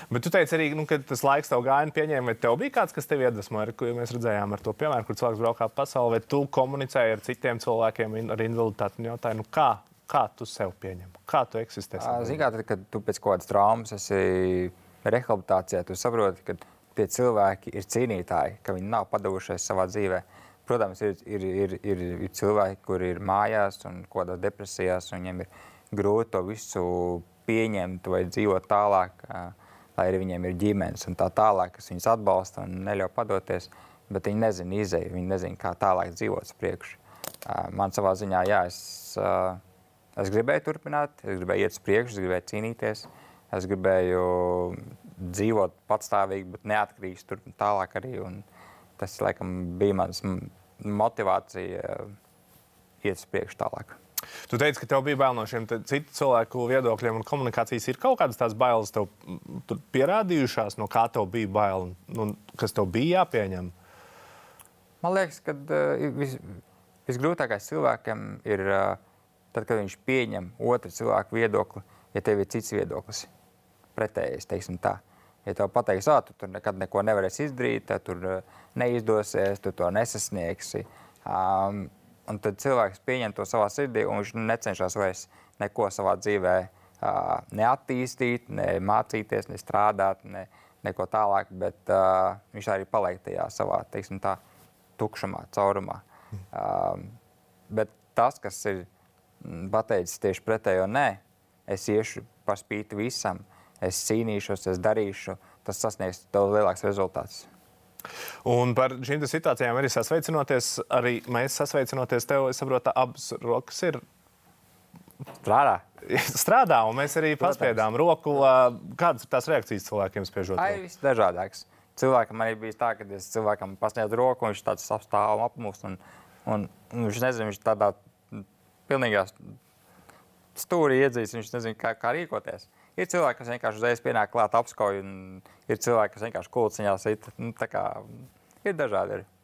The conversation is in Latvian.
Bet tu teici arī, nu, ka tas laiks tev gāja pieņēma, vai tev bija kāds, kas tev iedvesmoja, ko mēs redzējām ar to piemēru, kur cilvēks braukā pasaulē, vai tu komunicēji ar citiem cilvēkiem ar invaliditāti un jautāji, nu, kā, kā tu sev pieņem, kā tu eksistē? Tad, kad tu pēc kaut kādas traumas esi rehabilitācijā, tu saproti, ka tie cilvēki ir cīnītāji, ka viņi nav padevušies savā dzīvēm Protams, ir, ir, ir, ir, ir cilvēki, kuri ir mājās un kādās depresijās, un viņiem ir grūti to visu pieņemt vai dzīvot tālāk, lai arī viņiem ir ģimenes un tā tālāk, kas viņus atbalsta un neļauj padoties, bet viņi nezina izēju, viņi nezina, kā tālāk dzīvot priekšu. Man savā ziņā, jā, es, es gribēju turpināt, es gribēju iet uz priekšu, es gribēju cīnīties, es gribēju dzīvot patstāvīgi, bet neatkarīgs turpināt tālāk arī. Un, tas laikam bija mans motivācija uh, iet uz priekšu tālāk. Tu teici, ka tev bija bail no šiem citu cilvēku viedokļiem un komunikācijas. Ir kaut kādas tās bailes tev pierādījušās, no kā tev bija bail un kas tev bija jāpieņem? Man liekas, ka uh, vis, visgrūtākais cilvēkam ir uh, tad, kad viņš pieņem otru cilvēku viedokli, ja tev ir cits viedoklis, pretējais, teiksim tā. Ja tev pateiks, ka tu tur nekad neko nevarēsi izdarīt, tad tur uh, neizdosies, tu to nesasniegsi. Um, un tad cilvēks pieņem to savā sirdī, un viņš necenšas vairs neko savā dzīvē uh, neattīstīt, ne mācīties, ne strādāt, ne neko tālāk, bet uh, viņš arī paliek tajā savā, teiksim tā, tukšumā, caurumā. Um, bet tas, kas ir pateicis tieši pretējo, nē, es iešu par spīti visam, es cīnīšos, es darīšu, tas sasniegs daudz lielāks rezultāts. Un par šīm situācijām arī sasveicinoties, arī mēs sasveicinoties, tev, es saprotu, abas rokas ir. Strādā. Strādā, un mēs arī Protams. paspiedām roku. Kādas ir tās reakcijas cilvēkiem spiežot? Ai, viss dažādāks. Cilvēkam arī bija tā, ka es cilvēkam pasniedzu roku, un viņš tāds apstāv un apmūst. Un, un, un viņš nezina, viņš tādā pilnīgā stūrī iedzīs, viņš nezina, kā, kā rīkoties. Ir cilvēki, kas vienkārši uzreiz pienāk klāt apskauj, un ir cilvēki, kas vienkārši kulciņās ir. Nu, kā, ir dažādi. Ir.